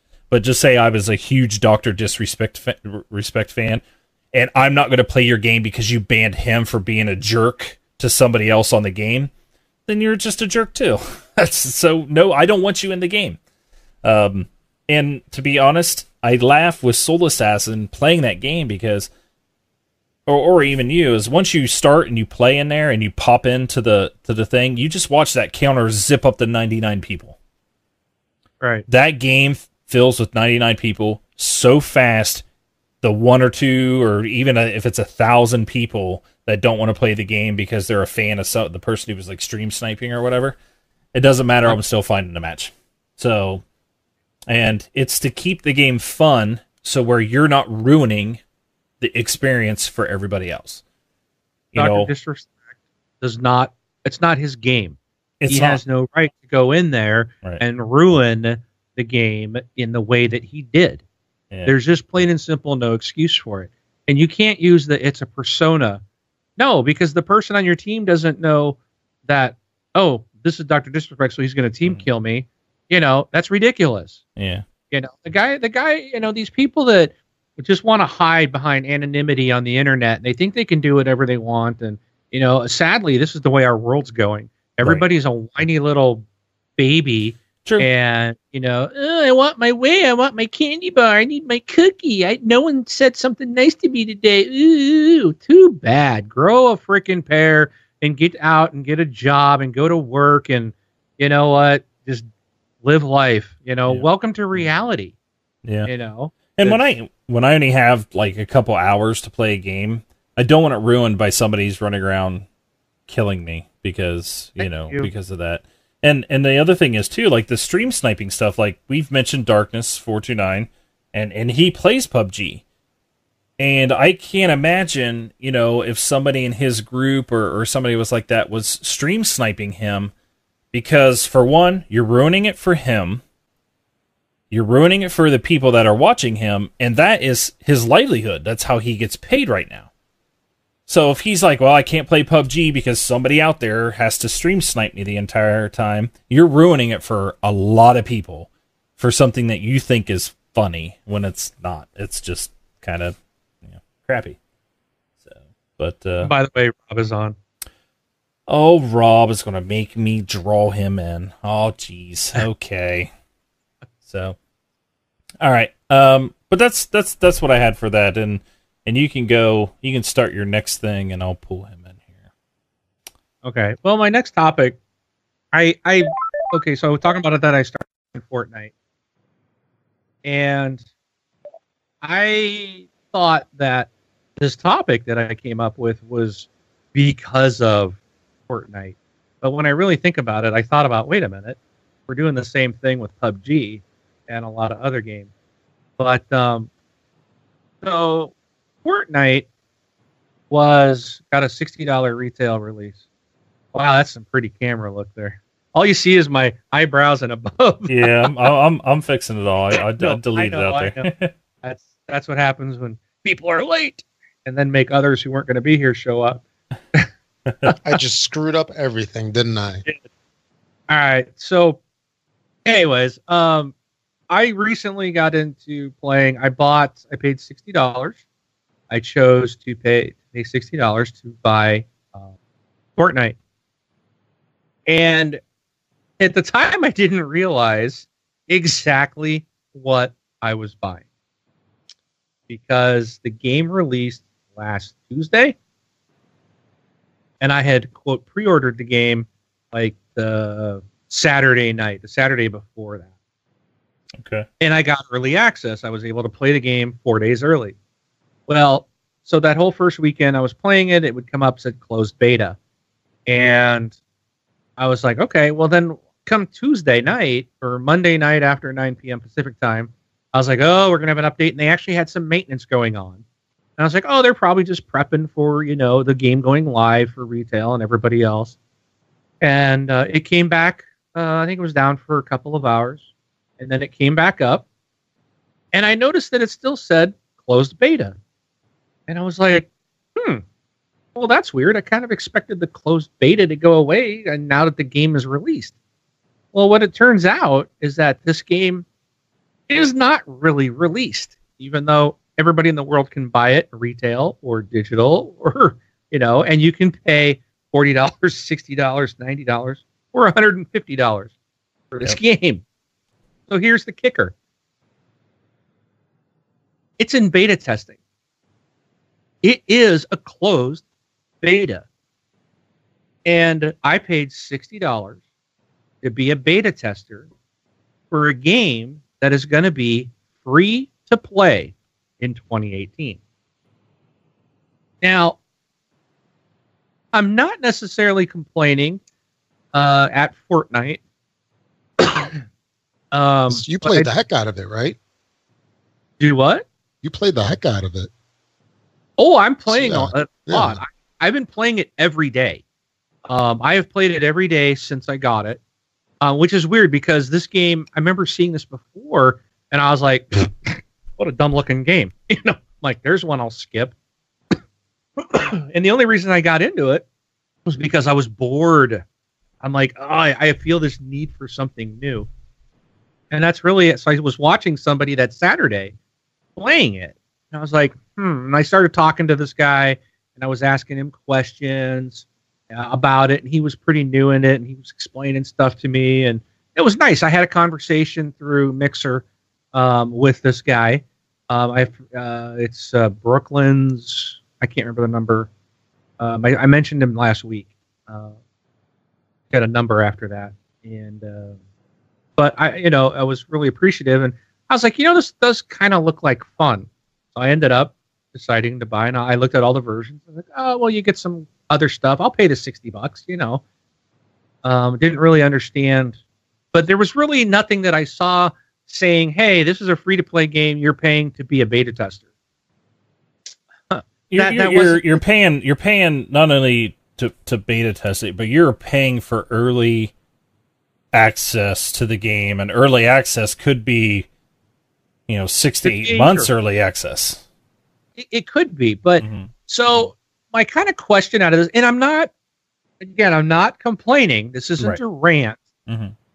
But just say I was a huge Dr. Disrespect fa- respect fan, and I'm not going to play your game because you banned him for being a jerk to somebody else on the game, then you're just a jerk too. That's so no, I don't want you in the game. Um, and to be honest, I laugh with Soul Assassin playing that game because, or or even you, is once you start and you play in there and you pop into the to the thing, you just watch that counter zip up to 99 people. Right. That game fills with 99 people so fast. The one or two, or even a, if it's a thousand people that don't want to play the game because they're a fan of some, the person who was like stream sniping or whatever, it doesn't matter. I'm still finding a match. So and it's to keep the game fun so where you're not ruining the experience for everybody else you Dr. know Disrespect does not. It's not his game. he not, has no right to go in there Right. and ruin the game in the way that he did. yeah. There's just plain and simple no excuse for it. And you can't use the it's a persona. No, because the person on your team doesn't know that, oh, this is Dr. Disrespect, so he's going to team Mhm. kill me. You know, that's ridiculous. yeah You know, the guy, the guy, you know, these people that just want to hide behind anonymity on the internet and they think they can do whatever they want. And, you know, sadly, this is the way our world's going. Everybody's a whiny little baby true and you know oh, i want my way i want my candy bar i need my cookie I, no one said something nice to me today ooh too bad grow a freaking pair and get out and get a job and go to work and you know what just live life you know Yeah. welcome to reality yeah you know and when i when i only have like a couple hours to play a game i don't want it ruined by somebody's running around killing me because you Thank know you. because of that. And and the other thing is too like the stream sniping stuff like we've mentioned darkness 429 and and he plays pubg and i can't imagine you know if somebody in his group or, or somebody was like that was stream sniping him because for one you're ruining it for him you're ruining it for the people that are watching him and that is his livelihood that's how he gets paid right now so if he's like, well, I can't play PUBG because somebody out there has to stream snipe me the entire time, you're ruining it for a lot of people for something that you think is funny when it's not. It's just kind of you know, crappy. So, but uh, by the way rob is on oh, Rob is going to make me draw him in. Oh, jeez. Okay. so, all right. Um, but that's that's that's what I had for that, and and you can go, you can start your next thing, and I'll pull him in here. okay. Well my next topic i i okay. So talking about it that i started in fortnite. And i thought that this topic that i came up with was because of fortnite. But when i really think about it i thought about wait a minute we're doing the same thing with pubg and a lot of other games but um so fortnite was got a $60 retail release wow that's some pretty camera look there all you see is my eyebrows and above Yeah, I'm I'm, I'm fixing it all. I, I, No, I deleted I know, it out there. That's that's what happens when people are late and then make others who weren't going to be here show up. I just screwed up everything, didn't I? All right. So anyways, um I recently got into playing I bought I paid $60. I chose to pay pay $60 to buy uh, Fortnite. And at the time I didn't realize exactly what I was buying. Because the game released last Tuesday and I had quote pre-ordered the game like the Saturday night, the Saturday before that. Okay. And I got early access. I was able to play the game four days early. Well, so that whole first weekend I was playing it, it would come up said closed beta. And I was like, okay, well then come Tuesday night or Monday night after 9 p.m. Pacific time, I was like, oh, we're gonna have an update. And they actually had some maintenance going on. And I was like, oh, they're probably just prepping for, you know, the game going live for retail and everybody else. And uh, it came back, uh, I think it was down for a couple of hours. And then it came back up. And I noticed that it still said closed beta. And I was like, hmm, well, that's weird. I kind of expected the closed beta to go away and now that the game is released. Well, what it turns out is that this game is not really released, even though everybody in the world can buy it retail or digital or, you know, and you can pay $40, $60, $90, or $150 for this yep. game. So here's the kicker it's in beta testing. It is a closed beta. And I paid $60 to be a beta tester for a game that is going to be free to play in 2018. Now, I'm not necessarily complaining uh, at Fortnite. Um, you played the heck out of it, right? Do what? You played the heck out of it. Oh, I'm playing yeah. a lot. Yeah. I, have been playing it every day. Um, I have played it every day since I got it, uh, which is weird because this game. I remember seeing this before, and I was like, "What a dumb looking game!" You know, like there's one I'll skip. and the only reason I got into it was because I was bored. I'm like, oh, I, I feel this need for something new, and that's really it. So I was watching somebody that Saturday playing it. And I was like, hmm. And I started talking to this guy, and I was asking him questions uh, about it, and he was pretty new in it, and he was explaining stuff to me, and it was nice. I had a conversation through Mixer um, with this guy. Um, I uh, it's uh, Brooklyn's. I can't remember the number. Um, I, I, mentioned him last week. Uh, got a number after that, and uh, but I, you know, I was really appreciative, and I was like, you know, this does kind of look like fun. So I ended up deciding to buy, and I looked at all the versions. I was like, oh, well, you get some other stuff. I'll pay the sixty bucks. You know, um, didn't really understand, but there was really nothing that I saw saying, "Hey, this is a free to play game. You're paying to be a beta tester." You're, that, you're, that you're, you're paying you're paying not only to, to beta test it, but you're paying for early access to the game, and early access could be you know six to eight months early access. It, it could be, but mm-hmm. so my kind of question out of this, and I'm not again, I'm not complaining. This isn't right. a rant, mm-hmm.